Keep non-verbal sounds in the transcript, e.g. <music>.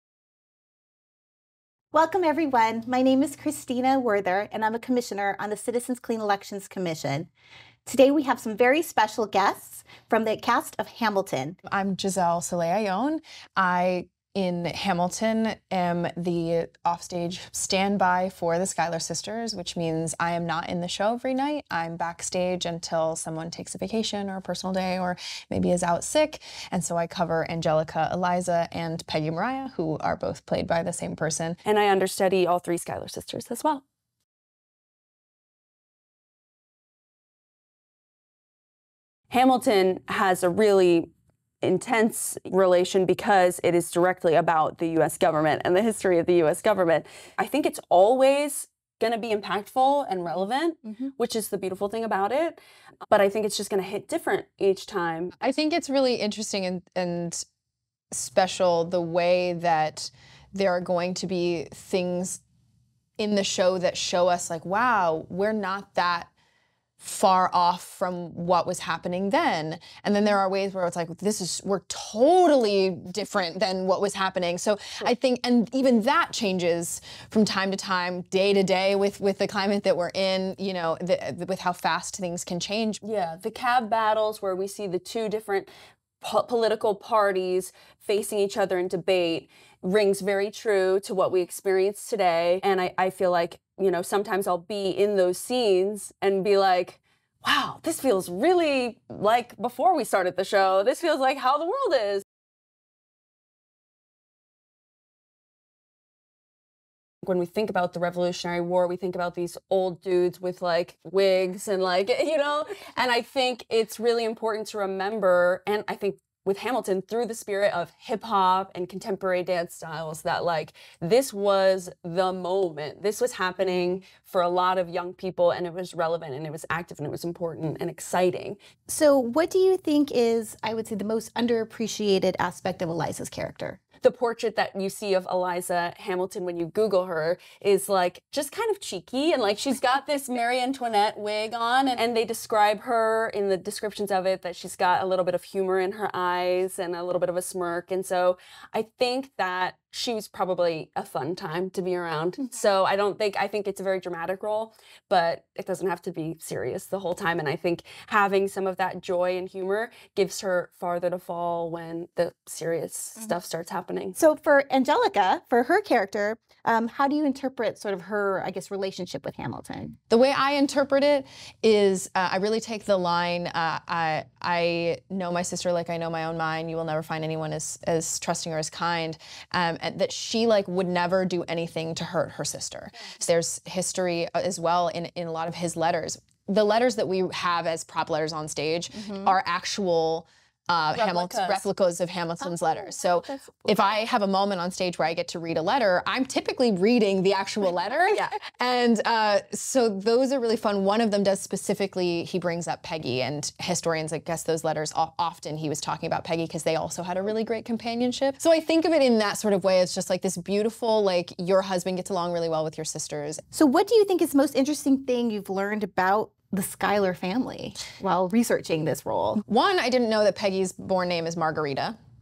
Welcome, everyone. My name is Christina Werther, and I'm a commissioner on the Citizens Clean Elections Commission. Today, we have some very special guests from the cast of Hamilton. I'm Jisel Soleil I in Hamilton am the offstage standby for the Schuyler sisters, which means I am not in the show every night. I'm backstage until someone takes a vacation or a personal day or maybe is out sick. And so I cover Angelica, Eliza, and Peggy Maria, who are both played by the same person. And I understudy all three Schuyler sisters as well. Hamilton has a really intense relation because it is directly about the US government and the history of the US government. I think it's always going to be impactful and relevant, mm-hmm. which is the beautiful thing about it. But I think it's just going to hit different each time. I think it's really interesting and, and special the way that there are going to be things in the show that show us, like, wow, we're not that far off from what was happening then. And then there are ways where it's like, this is, we're totally different than what was happening. So. I think, and even that changes from time to time, day to day with, with the climate that we're in, you know, the, with how fast things can change. Yeah, the cab battles where we see the two different po political parties facing each other in debate rings very true to what we experience today. And I, I feel like you know, sometimes I'll be in those scenes and be like, wow, this feels really like before we started the show. This feels like how the world is. When we think about the Revolutionary War, we think about these old dudes with like wigs and like, <laughs> you know, and I think it's really important to remember, and I think with Hamilton through the spirit of hip hop and contemporary dance styles that like this was the moment. This was happening for a lot of young people and it was relevant and it was active and it was important and exciting. So what do you think is I would say the most underappreciated aspect of Eliza's character? The portrait that you see of Eliza Hamilton when you Google her is like just kind of cheeky and like she's got this Marie Antoinette wig on and, and they describe her in the descriptions of it that she's got a little bit of humor in her eyes and a little bit of a smirk. And so I think that she was probably a fun time to be around. Mm-hmm. So I don't think I think it's a very dramatic role, but it doesn't have to be serious the whole time. And I think having some of that joy and humor gives her farther to fall when the serious mm-hmm. stuff starts happening. So for Angelica, for her character, um, how do you interpret sort of her, I guess, relationship with Hamilton? The way I interpret it is, uh, I really take the line, uh, I I know my sister like I know my own mind. You will never find anyone as as trusting or as kind. Um, and that she like would never do anything to hurt her sister. So there's history uh, as well in, in a lot of his letters. The letters that we have as prop letters on stage mm-hmm. are actual uh, replicas. replicas of Hamilton's oh, letters. So if I have a moment on stage where I get to read a letter, I'm typically reading the actual <laughs> letter. yeah. And uh, so those are really fun. One of them does specifically, he brings up Peggy, and historians, I guess those letters often he was talking about Peggy because they also had a really great companionship. So I think of it in that sort of way. It's just like this beautiful, like your husband gets along really well with your sisters. So what do you think is the most interesting thing you've learned about the Schuyler family while researching this role? One, I didn't know that Peggy's born name is Margarita.